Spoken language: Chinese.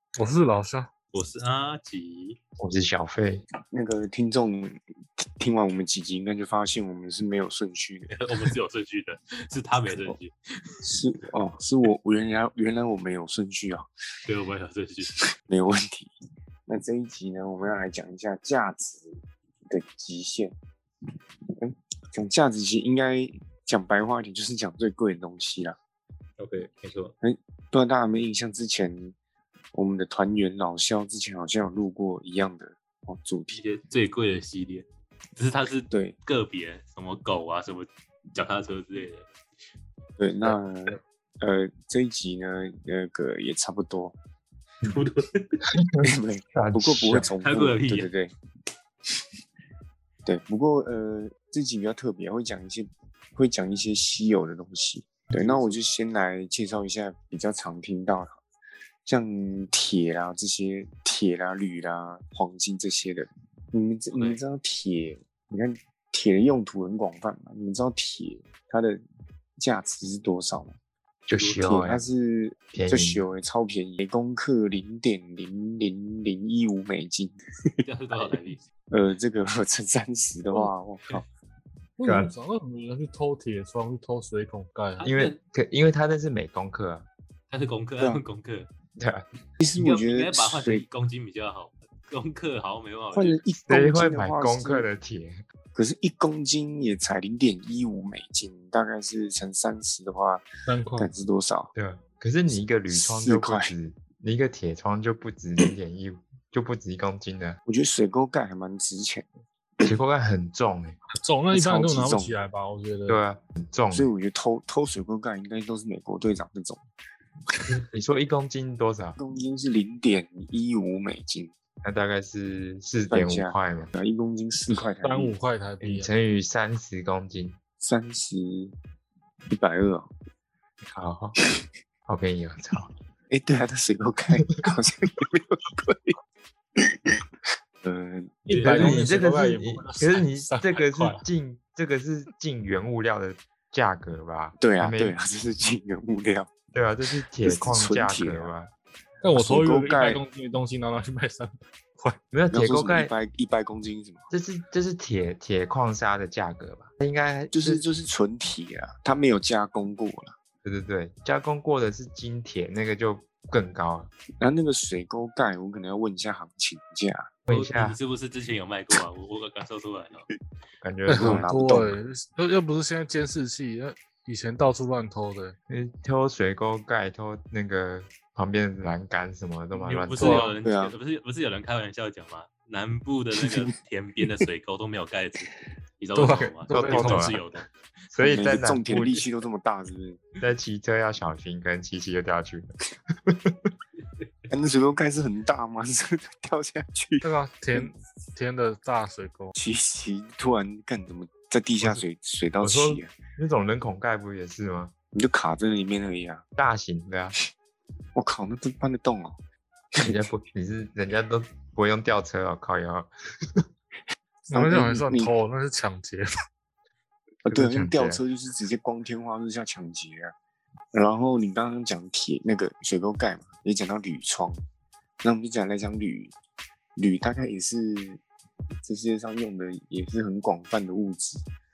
我是老沙，我是阿吉， 我是小费，那个听众听听完我们几集，应该就发现我们是没有顺序的，我们是有顺序的，是他没顺序，是哦，是我我原来原来我没有顺序啊，对，我们有顺序。没有问题。那这一集呢，我们要来讲一下价值的极限。嗯，讲价值其实应该讲白话一点，就是讲最贵的东西啦。 OK，没错，不知道大家有没有印象，之前我们的团员老肖之前好像有录过一样的哦主一题，些最贵的系列，只是它是对个别，什么狗啊，什么脚踏车之类的。对，那呃这一集呢，那个也差不多， 差不多，对，不过不会重复，太过了屁啊对对眼对，对。不过呃，这集比较特别，会讲一些会讲一些稀有的东西。对，那我就先来介绍一下比较常听到的，像铁啦这些，铁啦、铝啦、黄金这些的。你们知你们对知道铁？你看铁的用途很广泛嘛？你们知道铁它的价值是多少吗？就铁修哎它，是便就宜小诶，超便宜，每公克零点零零零一五美金。这样是多少台币？呃，这个乘三十的话，哦我靠，为什么找到什么人去偷铁窗、去偷水桶盖啊？因为可因为他那是美工课啊，它是功课，对啊它是功课。对啊，其实你要我觉你应该得把它换成一水公斤比较好，功课好像没办法换成一谁公会斤的买话，工课，的铁？可是一公斤也才零点一五美金，大概是乘三十的话，三块哦看，是多少？对啊，可是你一个铝窗四就不块止，你一个铁窗就不止零点一，就不止一公斤的，我觉得水沟盖还蛮值钱的，铁锅盖很重哎，总那一般超人都级拿不重起来吧？我觉得。对啊，很重欸所以。我觉得偷偷水沟盖应该都是美国队长那种，你说一公斤多少一？公斤是零点一五美金，那大概是四算一点五下块嘛，啊，一公斤嗯四块台三五币，块台币你啊，乘以三十公斤，三十一百二哦。好，好便宜啊， 操！哎，对啊，它水沟盖好像也没有贵。呃，一可百是公你斤水这个桶盖是也不你，会到可是你三这个是300块啊进这个是进原物料的价格吧？对还啊，没对啊，这是金原物料。对啊，这 是铁是矿纯价铁格啊吧？但我偷一水个沟一盖百公斤的东西，然后拿去卖三百，没有你要铁说锅什么一盖，百一百公斤是什么？这是这是铁铁矿砂的价格吧？应该就是就是纯铁啊，它没有加工过了。对对对，加工过的是金铁，那个就更高了。然后那个水沟盖，我可能要问一下行情价。啊问一我下你，是不是之前有卖过啊？我我感受出来了，感觉嗯是我拿拿不动对，又又不是现在监视器，那以前到处乱偷的。呃偷水沟盖、偷那个旁边的栏杆什么的都蛮你乱不是做啊。有人对啊不是不是有人开玩笑讲吗？南部的那个田边的水沟都没有盖子，你知道为什么吗？对啊都北偷部走是了有的。所以每在个南种田部力气都这么大，是不是？在骑车要小心，可能骑骑就掉下去了。哎那水沟盖是很大吗？ 是掉下去，那个田田的大水沟，奇奇突然干怎么在地下水水到我说起、啊，那种人孔盖不也是吗？你就卡在那里面而已啊！大型的啊，我靠，那真搬得动哦！人家不，你是人家都不会用吊车哦，靠腰。那那种还算你你偷，那是抢劫。啊，就对啊，是用抢吊劫车就是直接光天化日下抢劫啊。然后你刚刚讲铁那个水沟盖嘛，也讲到铝窗，那我们就讲来讲铝，铝大概也是这世界上用的也是很广泛的物质。